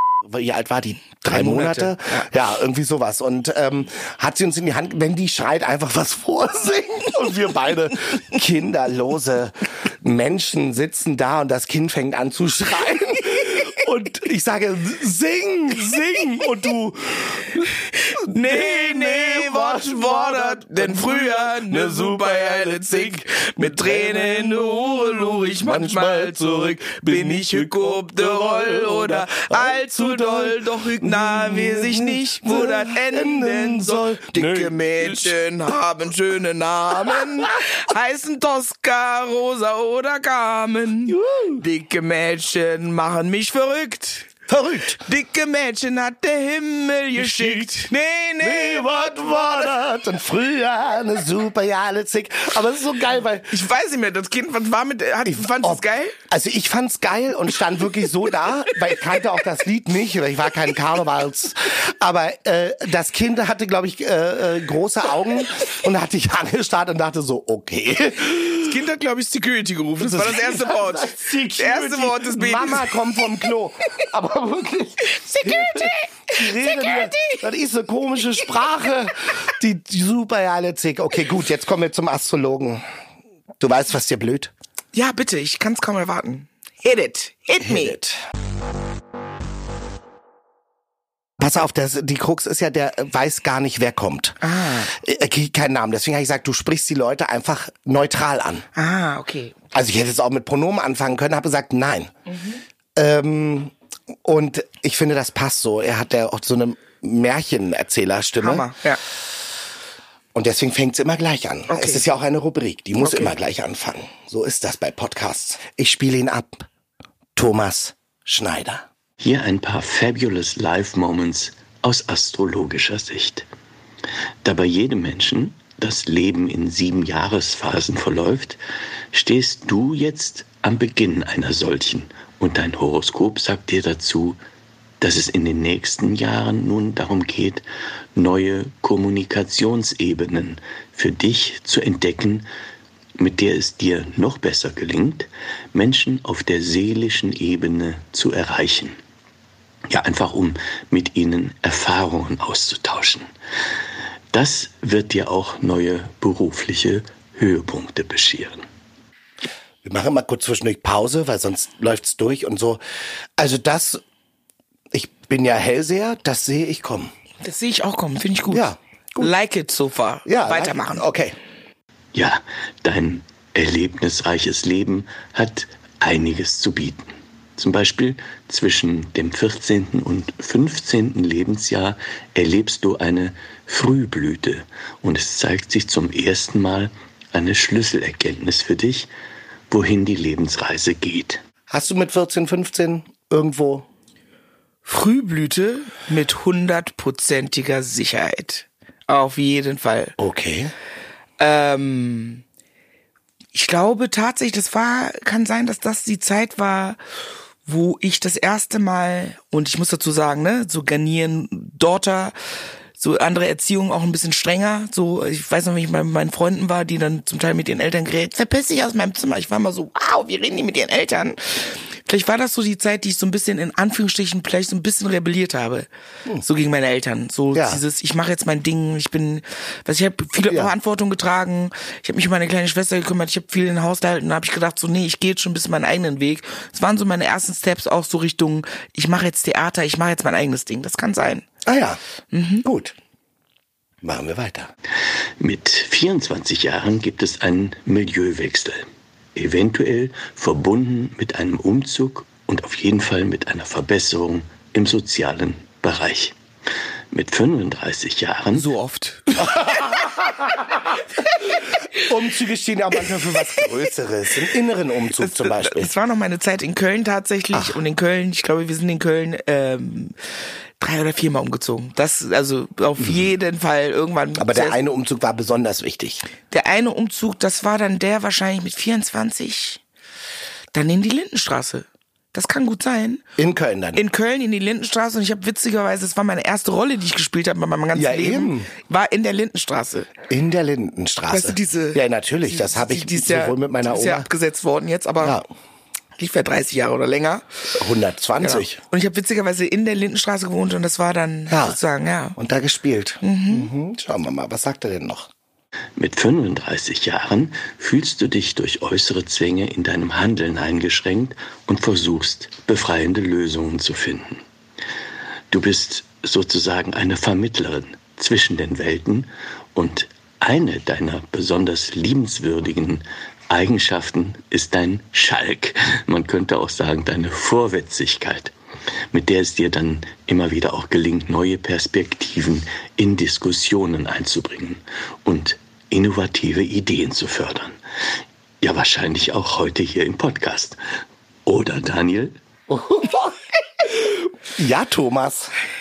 wie alt war die? Drei, Drei Monate? Monate, Ja. irgendwie sowas. Und ähm, hat sie uns in die Hand, wenn die schreit, einfach was vorsingen. Und wir beide kinderlose Menschen sitzen da und das Kind fängt an zu schreien. Und ich sage, sing, sing. Und du, Nee, nee, was das? Denn früher ne super geile Zick. Mit Tränen in der Hure luch ich manchmal zurück. Bin ich gekobte Roll oder allzu doll? Doch na weiß ich nicht, wo das enden soll. Dicke Mädchen haben schöne Namen. Heißen Tosca, Rosa oder Carmen. Dicke Mädchen machen mich verrückt. Verrückt. Dicke Mädchen hat der Himmel geschickt. Nee, nee, Nee, was war das? Und früher eine super geile Zick. Aber es ist so geil, weil Ich weiß nicht mehr, das Kind, was war mit, hat, fand es geil? Also ich fand's geil und stand wirklich so da, weil ich kannte auch das Lied nicht, weil ich war kein Karnevals. Aber äh, das Kind hatte, glaube ich, äh, äh, große Augen und hat dich angestarrt und dachte so, okay. Das Kind hat, glaube ich, Security gerufen. Das war das erste Wort. Das erste Wort des Babys. Mama kommt vom Klo. Aber wirklich. Security! Security! Die, das ist eine komische Sprache. Die, die super geile Zick. Okay, gut, jetzt kommen wir zum Astrologen. Du weißt, was dir blüht? Ja, bitte, ich kann es kaum erwarten. Hit it. Hit me. Hit. Pass auf, das, die Krux ist ja, der weiß gar nicht, wer kommt. Ah. Er kriegt keinen Namen. Deswegen habe ich gesagt, du sprichst die Leute einfach neutral an. Ah, okay. Also ich hätte jetzt auch mit Pronomen anfangen können, habe gesagt, nein. Ähm, und ich finde, das passt so. Er hat ja auch so eine Märchenerzählerstimme. Hammer. Ja. Und deswegen fängt es immer gleich an. Okay. Es ist ja auch eine Rubrik, die muss Okay. immer gleich anfangen. So ist das bei Podcasts. Ich spiele ihn ab. Thomas Schneider. Hier ein paar fabulous Life Moments aus astrologischer Sicht. Da bei jedem Menschen das Leben in sieben Jahresphasen verläuft, stehst du jetzt am Beginn einer solchen und dein Horoskop sagt dir dazu, dass es in den nächsten Jahren nun darum geht, neue Kommunikationsebenen für dich zu entdecken, mit der es dir noch besser gelingt, Menschen auf der seelischen Ebene zu erreichen. Ja, einfach um mit ihnen Erfahrungen auszutauschen. Das wird dir auch neue berufliche Höhepunkte bescheren. Wir machen mal kurz zwischendurch Pause, weil sonst läuft's durch und so. Also das, ich bin ja Hellseher, das sehe ich kommen. Das sehe ich auch kommen. Finde ich gut. Ja, gut. Like it so far. Ja, Weitermachen. Okay. Ja, dein erlebnisreiches Leben hat einiges zu bieten. Zum Beispiel zwischen dem 14. und 15. Lebensjahr erlebst du eine Frühblüte und es zeigt sich zum ersten Mal eine Schlüsselerkenntnis für dich, wohin die Lebensreise geht. Hast du mit 14, 15 irgendwo? Frühblüte mit hundertprozentiger Sicherheit. Auf jeden Fall. Okay. Ähm, ich glaube tatsächlich, das war, kann sein, dass das die Zeit war, wo ich das erste Mal, und ich muss dazu sagen, ne, so Garnieren Daughter, so andere Erziehung auch ein bisschen strenger. So, ich weiß noch, wenn ich bei meinen Freunden war, die dann zum Teil mit ihren Eltern geredet, verpiss dich aus meinem Zimmer. Ich war mal so, wow, wie reden die mit ihren Eltern? Vielleicht war das so die Zeit, die ich so ein bisschen in Anführungsstrichen vielleicht so ein bisschen rebelliert habe. So gegen meine Eltern. So Ja. dieses, ich mache jetzt mein Ding, ich bin, was ich habe viele Ja. Verantwortung getragen. Ich habe mich um meine kleine Schwester gekümmert, ich habe viel in den Haushalt gehalten, da habe ich gedacht, so nee, ich gehe jetzt schon ein bisschen meinen eigenen Weg. Es waren so meine ersten Steps auch so Richtung, ich mache jetzt Theater, ich mache jetzt mein eigenes Ding. Das kann sein. Ah ja, Mhm. gut. Machen wir weiter. Mit 24 Jahren gibt es einen Milieuwechsel. Eventuell verbunden mit einem Umzug und auf jeden Fall mit einer Verbesserung im sozialen Bereich. Mit 35 Jahren So oft. Umzüge stehen ja auch manchmal für was Größeres. Einen inneren Umzug zum Beispiel. Es war noch meine Zeit in Köln tatsächlich und in Köln, ich glaube, wir sind in Köln ähm, drei oder viermal umgezogen. Das also auf jeden Fall irgendwann. Mhm. Aber der eine Umzug war besonders wichtig. der eine Umzug, das war dann der wahrscheinlich mit 24, dann in die Lindenstraße. Das kann gut sein. In Köln dann. In Köln in die Lindenstraße und ich habe witzigerweise, das war meine erste Rolle, die ich gespielt habe bei meinem ganzen Ja, Leben, eben. war in der Lindenstraße. In der Lindenstraße. Weißt du, diese ja, natürlich. Das habe ich die, die ist ja, sowohl mit meiner die ist ja Oma. abgesetzt worden jetzt, aber Ja. Lief ja 30 Jahre oder länger. 120. Genau. Und ich habe witzigerweise in der Lindenstraße gewohnt und das war dann Ja. sozusagen, ja. Und da gespielt. Mhm. Schauen wir mal, was sagt er denn noch? Mit 35 Jahren fühlst du dich durch äußere Zwänge in deinem Handeln eingeschränkt und versuchst, befreiende Lösungen zu finden. Du bist sozusagen eine Vermittlerin zwischen den Welten und eine deiner besonders liebenswürdigen Eigenschaften ist dein Schalk. Man könnte auch sagen, deine Vorwitzigkeit, mit der es dir dann immer wieder auch gelingt, neue Perspektiven in Diskussionen einzubringen und innovative Ideen zu fördern. Ja, wahrscheinlich auch heute hier im Podcast. Oder Daniel? Ja, Thomas.